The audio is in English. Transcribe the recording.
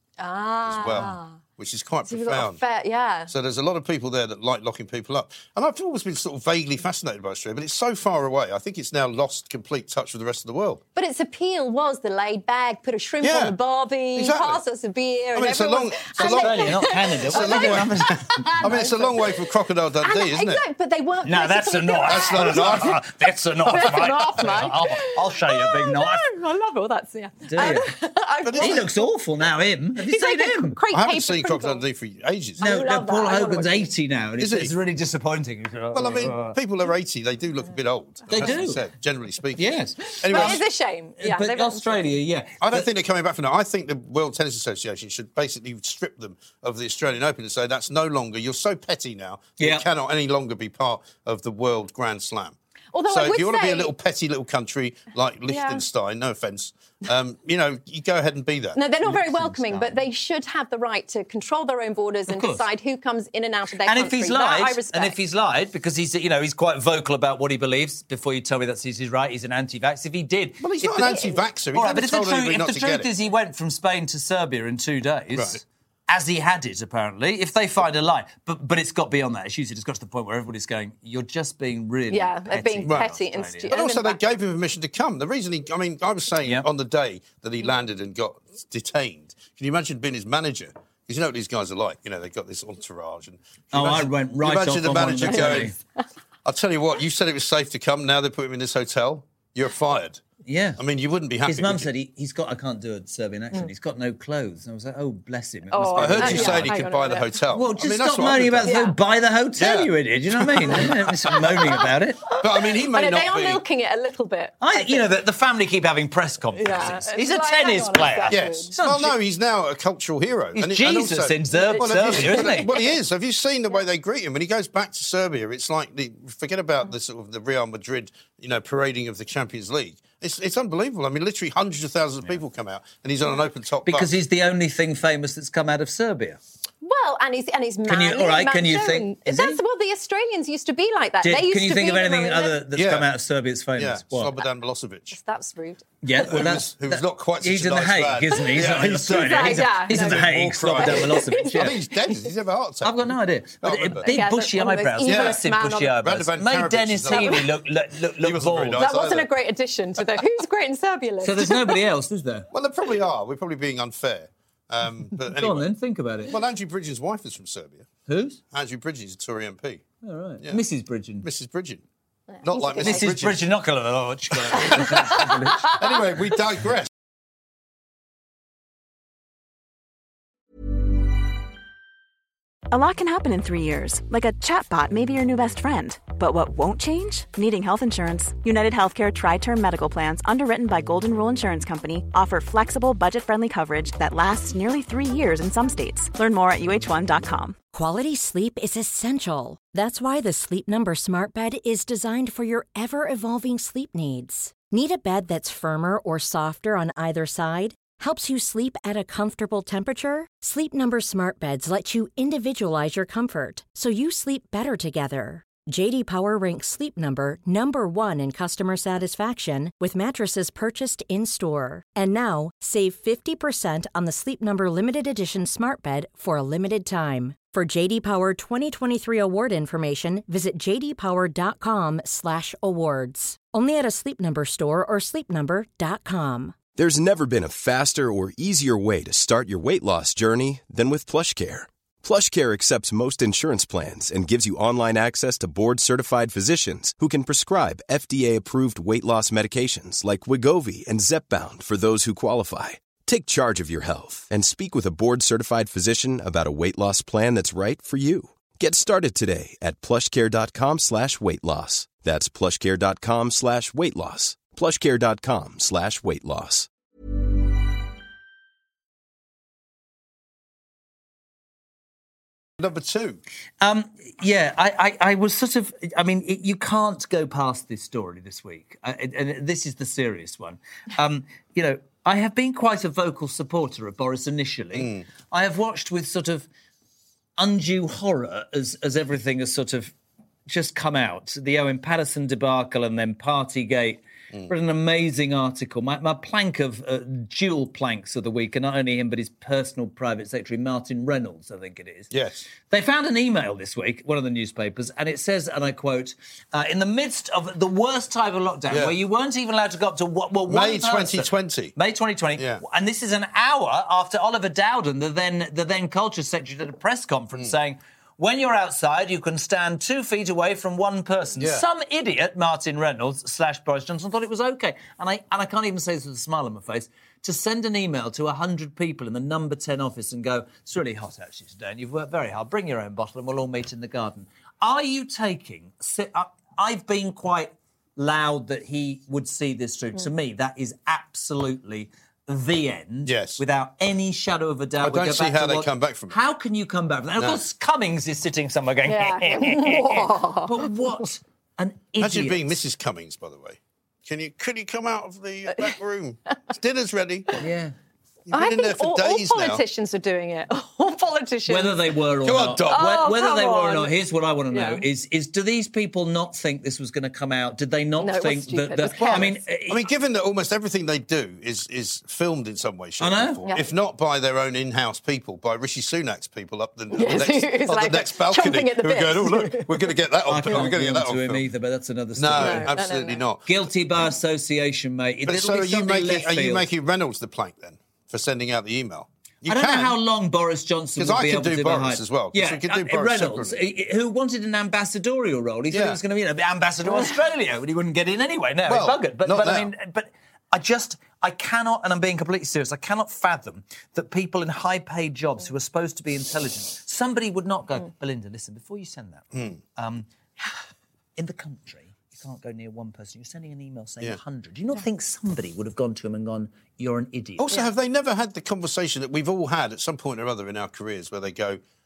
Ah. as well, which is quite So you've got a profound. fair, yeah. So there's a lot of people there that like locking people up. And I've always been sort of vaguely fascinated by Australia, but it's so far away. I think it's now lost complete touch with the rest of the world. But its appeal was the laid back, put a shrimp Yeah. on the barbie, Exactly. pass us a beer. I and mean, it's a everyone's- long- it's a and long- they- Australia, not Canada. It's a long way. I mean, it's a long way from Crocodile and- Dundee, isn't it? exactly, but they weren't. No, that's a politically knife. That's not a Uh, knife. that's a knife, That's a mate. knife, mate. I'll, I'll show you a Oh, big knife. No, I love all that. Yeah. Do you? I, He looks awful now, him. Have you He's seen like a him? Great I haven't paper seen Pringle. Crocodile Dundee for ages. I No, no, love that. Paul I wanna Hogan's watch it. 80 now, and it's, Is he? it's really disappointing. Oh, Well, I mean, people are 80, they do look a bit old. They as you do. Said, generally speaking. Yes. Anyway, But it is a shame. Yeah, but they've- Australia, yeah. I don't think they're coming back from that. I think the World Tennis Association should basically strip them of the Australian Open and say that's no longer. You're so petty now. Yeah. You cannot any longer be part of the World Grand Slam. Although so I if would you want to be a say- little petty little country like Liechtenstein, no offence, um, you know, you go ahead and be that. No, they're not very welcoming, but they should have the right to control their own borders and course. decide who comes in and out of their And if country. he's That I lied, respect. and if he's lied, because he's you know he's quite vocal about what he believes. Before you tell me that he's he's right, he's an anti-vax. If he did, Well, he's if not the- an anti-vaxxer. He's All right, never but if the told truth, anybody if not the to get truth it. is he went from Spain to Serbia in two days, Right. as he had it apparently. If they find a lie, but but it's got beyond that. It's usually just got to the point where everybody's going, "You're just being really Yeah, they're petty being about petty and Australia." stupid. But also, then they back- gave him permission to come. The reason he, I mean, I was saying Yeah. on the day that he landed and got detained, can you imagine being his manager? Because you know what these guys are like. You know, they've got this entourage. And can you Oh, I went right Imagine off the on one of manager the going, I'll tell you what, you said it was safe to come. Now they put him in this hotel. You're fired. Yeah. I mean, you wouldn't be happy. His mum would you? said he, he's got. I can't do a Serbian accent. He's got no clothes. And I was like, oh, bless him. It Mm. Oh, I must be heard you really Yeah, say hard. he hang could on buy a the minute. hotel. Well, I just mean, that's stop what I moaning would about do. the hotel. Yeah. Buy the hotel, Yeah. you idiot. You know what I mean? It's moaning about it. But I mean, he I may know, not they are be. milking it a little bit. I, you know, the, the family keep having press conferences. Yeah, he's a it's like, tennis hang on a player. second. Yes. well, no, he's now a cultural hero. He's it- Jesus in Serb- have you- Serbia, isn't he? Well, he is. Have you seen the way they greet him when he goes back to Serbia? It's like the forget about the sort of the Real Madrid, you know, parading of the Champions League. It's, it's unbelievable. I mean, literally hundreds of thousands of people come out, and he's on an open top. Because bus. he's the only thing famous that's come out of Serbia. Well, and he's and he's manly. Can you- all right, man's can you own. think- is That's he? well, the Australians used to be like that. Did, they used can you to think be of the anything Maroon- other that's Yeah. come out of Serbia that's yeah, famous? What? Slobodan Milosevic. That's rude. Yeah, well, Who was, that's who was not quite. He's such in a the nice Hague, man. isn't he? He's not in he's- Australia. like, He's, in- yeah, he's in no, the no. Hague, Slobodan Milosevic. I think Yeah. he's dead. He's never heart attack. I've got no idea. But, uh, remember. big Yeah, bushy one of those eyebrows, evil massive man on bushy the- eyebrows. Radovan Made Karadzic Dennis is another Healy one. look look look, look wasn't very bald. nice. That wasn't Oh, either. a great addition to the Who's Great in Serbia list. So there's nobody else, is there? Well, there probably are. We're probably being unfair. Um, but Go on anyway. then, think about it. Well, Andrew Bridges' wife is from Serbia. Who's? Andrew Bridges is a Tory MP. All right, Mrs. Bridgen. Mrs. Bridgen. Not like he's Mrs. Mrs. a Bridgen. Bridgen Oculodge. Anyway, we digress. A lot can happen in three years, like a chatbot may be your new best friend. But what won't change? Needing health insurance. United Healthcare Tri Term Medical Plans, underwritten by Golden Rule Insurance Company, offer flexible, budget friendly coverage that lasts nearly three years in some states. Learn more at uh1.com. Quality sleep is essential. That's why the Sleep Number Smart Bed is designed for your ever evolving sleep needs. Need a bed that's firmer or softer on either side? Helps you sleep at a comfortable temperature? Sleep Number Smart Beds let you individualize your comfort so you sleep better together. JD Power ranks Sleep Number number 1 in customer satisfaction with mattresses purchased in-store. And now, save 50% on the Sleep Number limited edition Smart Bed for a limited time. For JD Power 2023 award information, visit jdpower.com/awards. Only at a Sleep Number store or sleepnumber.com. There's never been a faster or easier way to start your weight loss journey than with PlushCare. PlushCare accepts most insurance plans and gives you online access to board-certified physicians who can prescribe FDA-approved weight loss medications like Wigovi and Zepbound for those who qualify. Take charge of your health and speak with a board-certified physician about a weight loss plan that's right for you. Get started today at plushcare.com slash weight loss. That's plushcare.com slash weight loss. plushcare.com slash weight loss. Number two. Um, yeah, I, I, I was sort of. I mean, it, you can't go past this story this week, I, and, and this is the serious one. Um, you know, I have been quite a vocal supporter of Boris initially. I have watched with sort of undue horror as as everything has sort of just come out. The Owen Patterson debacle and then Partygate. Read an amazing article. My, my plank of uh, dual planks of the week, and not only him, but his personal private secretary, Martin Reynolds, I think it is. Yes. They found an email this week, one of the newspapers, and it says, and I quote, uh, in the midst of the worst type of lockdown, Yeah. where you weren't even allowed to go up to what, well, one May person- 2020. May 2020. Yeah. And this is an hour after Oliver Dowden, the then the then culture secretary, did a press conference saying, when you're outside, you can stand two feet away from one person. Yeah. Some idiot, Martin Reynolds slash Boris Johnson, thought it was okay. And I and I can't even say this with a smile on my face. To send an email to 100 people in the number 10 office and go, it's really hot actually today, and you've worked very hard. Bring your own bottle and we'll all meet in the garden. Are you taking. si- I- I've been quite loud that he would see this through. Hmm. To me, that is absolutely the end. Yes. Without any shadow of a doubt. I We don't go see back how to they what- come back from it. How can you come back from that? And Of course, Cummings is sitting somewhere going, Yeah. but what an idiot. Imagine being Mrs. Cummings, by the way. Can you could you come out of the back room? Dinner's ready. You've Yeah. been Uh, I in there think for all, all days now. politicians are doing it. All politicians. Whether they were or Come on, not, Doc. Whe- Oh, whether come they were or on. not, here's what I want to know: Yeah. is is do these people not think this was going to come out? Did they not No, it was think stupid. that? It was that- I mean, eh, careless. I mean, given that almost everything they do is is filmed in some way, shape, I know. or form, Yeah. if not by their own in-house people, by Rishi Sunak's people up the, on the Yes, next, it's on like the next balcony, chomping at the who are going, bit. "Oh look, we're going to get that on. I film, We're can't going to get that warm on to him film." either, but that's another No, story. absolutely no. not. Guilty by association, mate. It'll But so be are you something making left are you field. making Reynolds the plank then for sending out the email? You I don't can. know how long Boris Johnson 'Cause will I be could able do to Boris behind. as well, 'cause Yeah, we could do uh, Boris Reynolds, separately. uh, who wanted an ambassadorial role. He thought Yeah. he was going to be you know, be ambassador to Australia, but he wouldn't get in anyway. No, Well, he buggered. But, not but now. I mean, but I just I cannot, and I'm being completely serious. I cannot fathom that people in high-paid jobs who are supposed to be intelligent, somebody would not go, Mm. Belinda. Listen, before you send that, Hmm. um, in the country. You can't go near one person. You're sending an email saying a Yeah. Oh. 100. Do you not think somebody would have gone to him and gone, You're an idiot? Also, have they never had the conversation that we've all had at some point or other in our careers where they go,